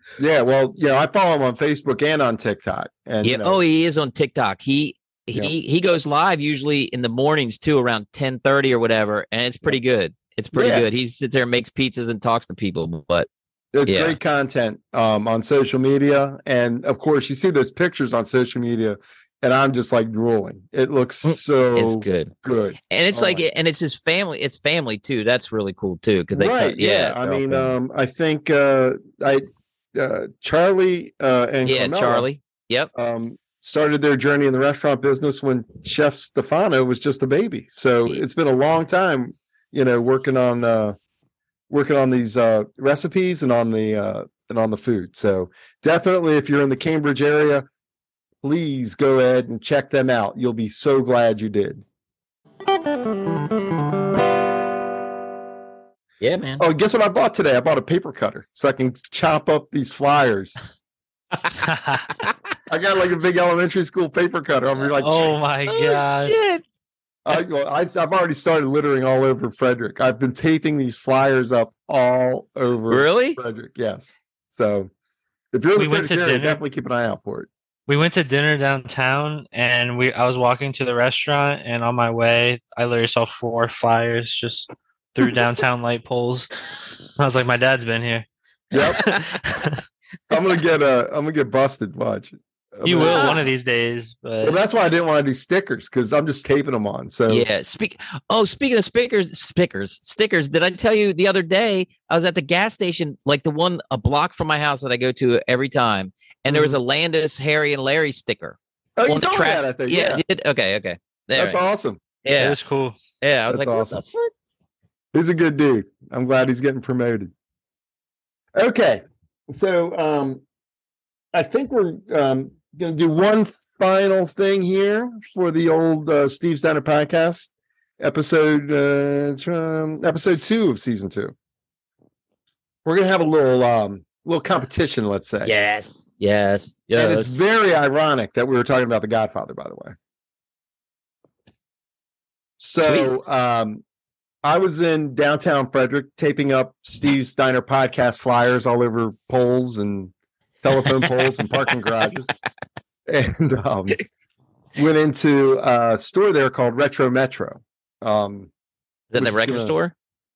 Yeah, well, yeah, I follow him on Facebook and on TikTok. And yeah. you know, Oh, he is on TikTok. He he Yeah. he goes live usually in the mornings too, around ten thirty or whatever, and it's pretty good. It's pretty Yeah. good. He sits there and makes pizzas and talks to people, but it's yeah. great content um, on social media, and of course, you see those pictures on social media, and I'm just like drooling. It looks Mm, it's so good. good. And it's Oh like, my- and it's his family. It's family too. That's really cool too, because they, right? Yeah, I they're all mean, family. um, I think uh, I uh, Charlie uh, and yeah, Carmela, Charlie. Yep. um, started their journey in the restaurant business when Chef Stefano was just a baby. So Yeah. it's been a long time, you know, working on uh, working on these uh, recipes and on the uh, and on the food. So definitely, if you're in the Cambridge area, please go ahead and check them out. You'll be so glad you did. Yeah, man. Oh, guess what I bought today? I bought a paper cutter so I can chop up these flyers. I got like a big elementary school paper cutter. I'm like, oh my god! shit. I, well, I, I've already started littering all over Frederick. I've been taping these flyers up all over Really? Frederick. Yes. So if you're in We the went to Frederick area, dinner. definitely keep an eye out for it. We went to dinner downtown, and we I was walking to the restaurant, and on my way, I literally saw four flyers just through downtown light poles. I was like, my dad's been here. Yep. I'm gonna get uh, I'm gonna get busted. Watch. I'm You gonna- will one of these days, Well, but that's why I didn't want to do stickers because I'm just taping them on. So Yeah. Speak. Oh, speaking of speakers, stickers, stickers. Did I tell you the other day? I was at the gas station, like the one a block from my house that I go to every time, and there was Mm-hmm. a Landis, Harry, and Larry sticker. oh, you on the told me track- that I think. Yeah, Yeah. Did, okay. Okay. There, that's awesome. it Yeah. was cool. Yeah. I was That's like, awesome. what the fuck? He's a good dude. I'm glad he's getting promoted. Okay. So um I think we're um gonna do one final thing here for the old uh, Steve Steiner podcast episode uh trum- episode 2 of season 2. We're going to have a little um little competition, let's say. Yes. Yes. Yes. And it's very ironic that we were talking about The Godfather, by the way. So um, I was in downtown Frederick taping up Steve Steiner podcast flyers all over poles and telephone poles and parking garages. And um, went into a store there called Retro Metro. Um, Is that the we're record still- store?